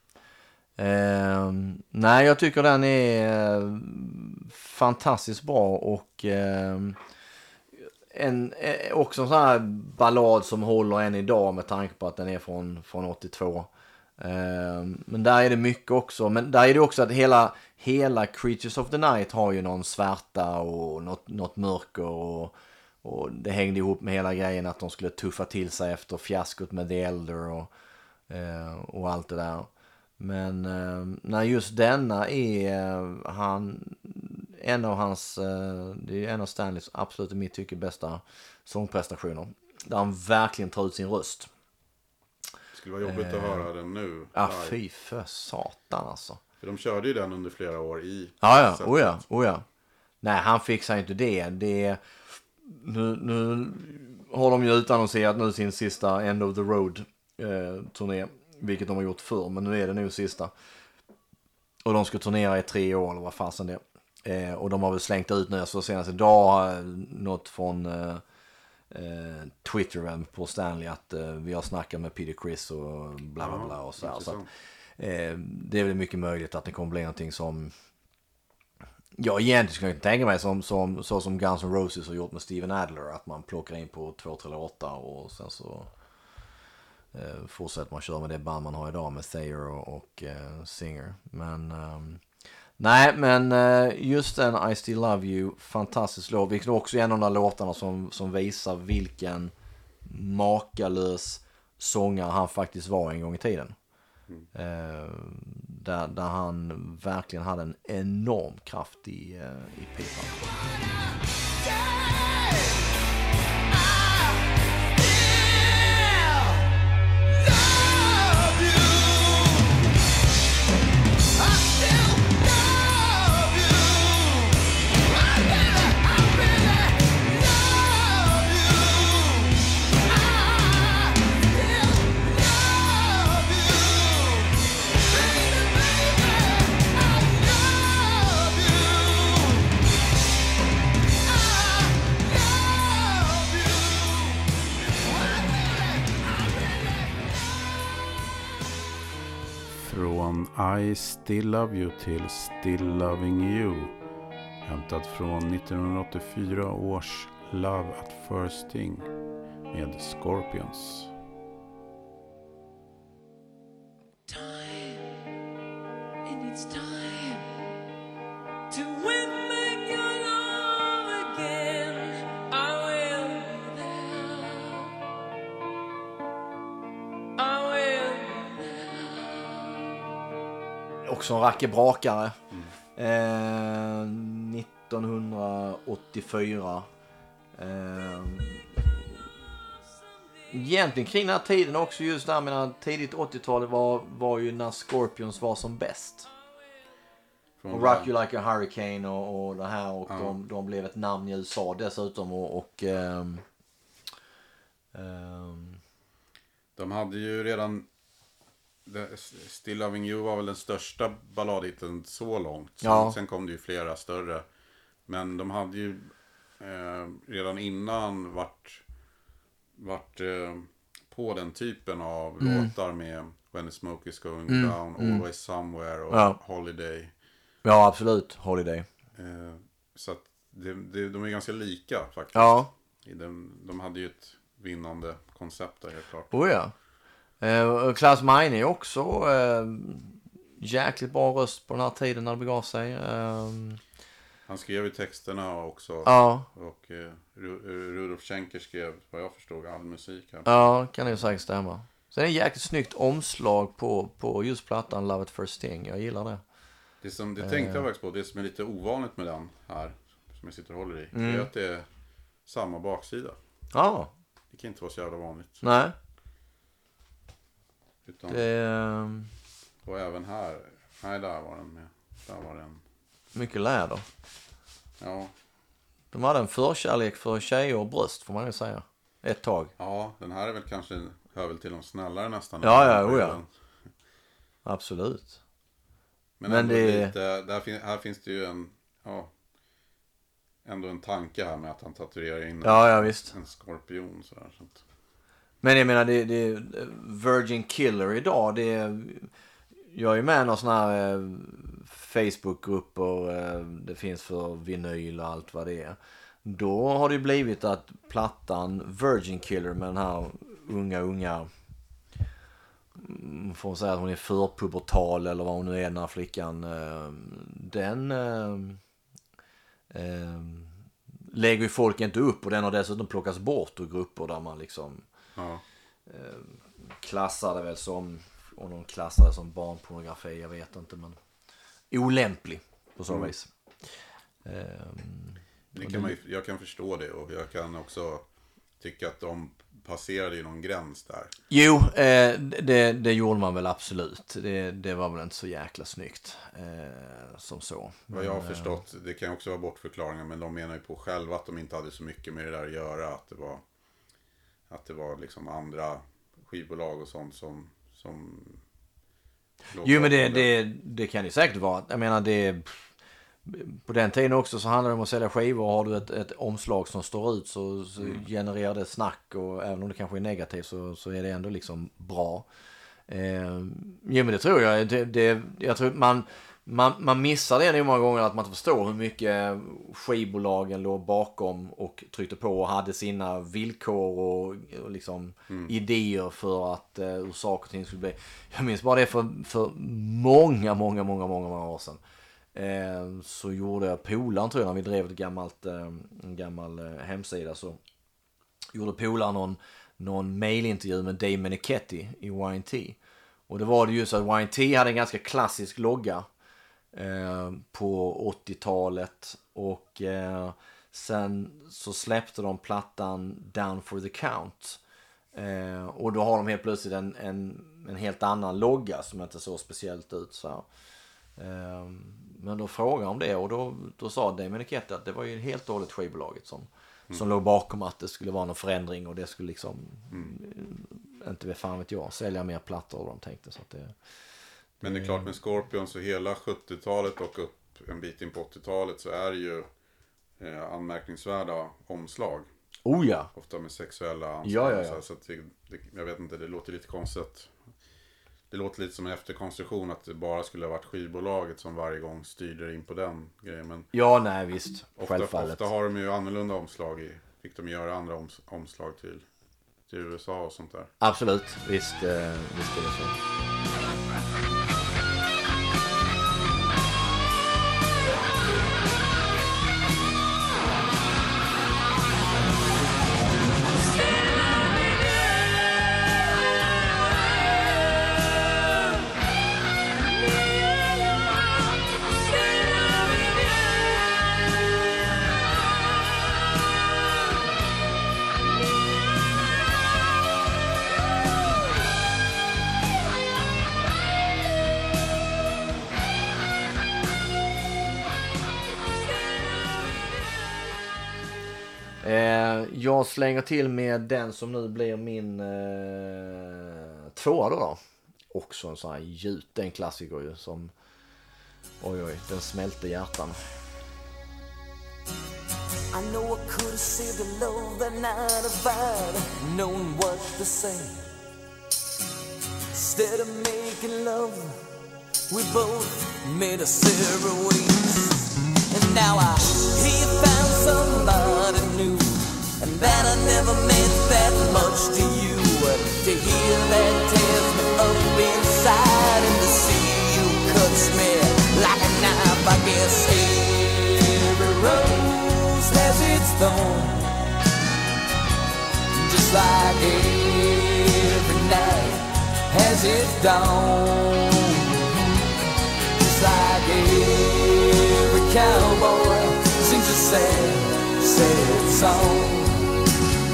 Ehm, nej, jag tycker den är eh, fantastiskt bra och ehm, en, eh, också en sån här ballad som håller än idag med tanke på att den är från, från 82. Ehm, men där är det mycket också. Men där är det också att hela, hela Creatures of the Night har ju någon svärta och något, något mörker. Och, och det hängde ihop med hela grejen att de skulle tuffa till sig efter fiaskot med The Elder och, eh, och allt det där. Men eh, när just denna är eh, han, en av hans, eh, det är en av Stanleys absolut i mitt tycke bästa sångprestationer. Där han verkligen tar ut sin röst. Det skulle vara jobbigt att höra den nu. Ja, fy för satan alltså. För de körde ju den under flera år i Ja, ja, oh ja, oh ja. Nej, han fixar inte det. det nu, nu har de ju utannonserat nu sin sista End of the Road eh. Vilket de har gjort förr, men nu är det nog sista. Och de ska turnera i tre år eller vad fasen det är. Eh, och de har väl slängt ut nu, så senast idag jag något från eh, eh, Twitter på Stanley att eh, vi har snackat med Peter Chris och bla bla Ja, bla och så här. Så att. Eh, Eh, det är väl mycket möjligt att det kommer bli någonting som... Ja, egentligen skulle jag inte tänka mig som, som, så som Guns N' Roses har gjort med Steven Adler. Att man plockar in på 2, 3 eller 8 och sen så eh, fortsätter man köra med det band man har idag med Thayer och, och eh, Singer. Men eh, nej, men eh, just den I Still Love You, fantastisk låt. Vilket också är en av de där låtarna som, som visar vilken makalös sångare han faktiskt var en gång i tiden. Eh, där, där han verkligen hade en enorm kraft i, eh, i pipan. I still love you till Still loving you. Hämtad från 1984 års Love at first sting med Scorpions. And it's time to win Också en rackebrakare. Eh, 1984. Eh, egentligen kring den här tiden också just där med tidigt 80-tal var, var ju när Scorpions var som bäst. Från Och Rock You Like a Hurricane och, och det här och de, de blev ett namn i USA dessutom och, och ehm, ehm, De hade ju redan... Still Loving You var väl den största balladhitten så långt. Sen, Ja. sen kom det ju flera större. Men de hade ju eh, redan innan varit, varit eh, på den typen av Mm. låtar med When the Smoke is going down, Always Somewhere och Ja. Holiday. ja absolut, Holiday. Eh, så att det, det, de är ganska lika faktiskt. Ja, I den, de hade ju ett vinnande koncept där helt klart. oh ja. Eh, Klaus Meine är också eh, jäkligt bra röst på den här tiden när det begav sig. Eh, Han skrev ju texterna också. ja, Och eh, Ru- eh, Rudolf Schenker skrev, vad jag förstod, all musik här. ja, kan ju säkert stämma. Sen är det jäkligt snyggt omslag på, på just plattan Love at first sting. Jag gillar det. Det, som, det tänkte jag faktiskt på, det som är lite ovanligt med den här, som jag sitter och håller i, det Mm. är att det är samma baksida. Ja, Det kan inte vara så jävla vanligt. nej. Utan, Det är eh, Och även här, nej där var den med. Där var den. mycket läder. Ja, De hade en förkärlek för tjejer och bröst får man ju säga. Ett tag. ja, den här är väl kanske, hör väl till de snällare nästan. Ja, ja, oh ja. Absolut. Men, Men det- lite, där, fin- här finns det ju en, ja, ändå en tanke här med att han tatuerar in Ja, ja visst. en skorpion sådär. Så att, men jag menar, det, det eh, Virgin Killer idag, det jag är med i några sådana här eh, Facebookgrupper, eh, det finns för vinyl och allt vad det är. Då har det ju blivit att plattan Virgin Killer med den här unga, unga mm, får man säga att hon är förpubertal eller vad hon nu är den här flickan. eh, Den eh, eh, lägger ju folk inte upp och den har dessutom plockats bort ur grupper där man liksom ja. klassar det väl som, om de klassar det som barnpornografi, jag vet inte men olämplig på så vis. Ehm, Det kan man ju, jag kan förstå det och jag kan också tycka att de passerade ju någon gräns där. jo, eh, det, det gjorde man väl absolut. Det, det var väl inte så jäkla snyggt eh, som så. Vad jag har förstått, det kan också vara bortförklaringar, men de menar ju på själva att de inte hade så mycket med det där att göra. Att det var, att det var liksom andra skivbolag och sånt som... som Jo men det, det, det kan det säkert vara. Jag menar det på den tiden också så handlar det om att sälja skivor. Har du ett, ett omslag som står ut så, så genererar det snack och även om det kanske är negativt så, så är det ändå liksom bra. Eh, jo men det tror jag. Det, det, jag tror man, man, man missar det nog många gånger att man inte förstår hur mycket skivbolagen låg bakom och tryckte på och hade sina villkor och, och liksom idéer för att eh, hur saker och ting skulle bli. Jag minns bara det för, för många, många, många, många, många år sedan. Eh, så gjorde jag polaren tror jag när vi drev ett gammalt, eh, en gammal eh, hemsida så gjorde polaren någon, någon mailintervju med Dave Menichetti i YNT. Och det var det ju så att YNT hade en ganska klassisk logga eh, på 80-talet. Och eh, sen så släppte de plattan Down for the Count. Eh, och då har de helt plötsligt en, en, en helt annan logga som inte så speciellt ut. Så. Eh, men då frågade jag om det och då, då sa Damon Nikette att det var ju helt och hållet skivbolaget som, som låg bakom att det skulle vara någon förändring och det skulle liksom, eh, inte vet fan vet jag, sälja mer plattor och de tänkte. Så att det, Men det är klart med Scorpion så hela 70-talet och upp en bit in på 80-talet så är det ju eh, anmärkningsvärda omslag. oh ja! Ofta med sexuella anslag. Ja, ja, ja. Så att det, det, jag vet inte, det låter lite konstigt. Det låter lite som en efterkonstruktion att det bara skulle ha varit skivbolaget som varje gång styrde in på den grejen. Men Ja, nej visst. ofta, Självfallet. ofta har de ju annorlunda omslag i. Fick de göra andra oms, omslag till, till USA och sånt där. Absolut, visst, eh, visst är det så. Jag slänger till med den som nu blir min eh, tvåa då, då. Också en sån här gjuten klassiker ju som... Oj oj, den smälte hjärtan. I know I could have saved love that night if I'd known what to say. Instead of making love, we both made a separate ways. And now I he found somebody new, and that I never meant that much to you. To hear that tears me up inside, and to see you cuts me like a knife. I guess every rose has its thorn, just like every night has its dawn. Just like every cowboy sings a sad, sad song.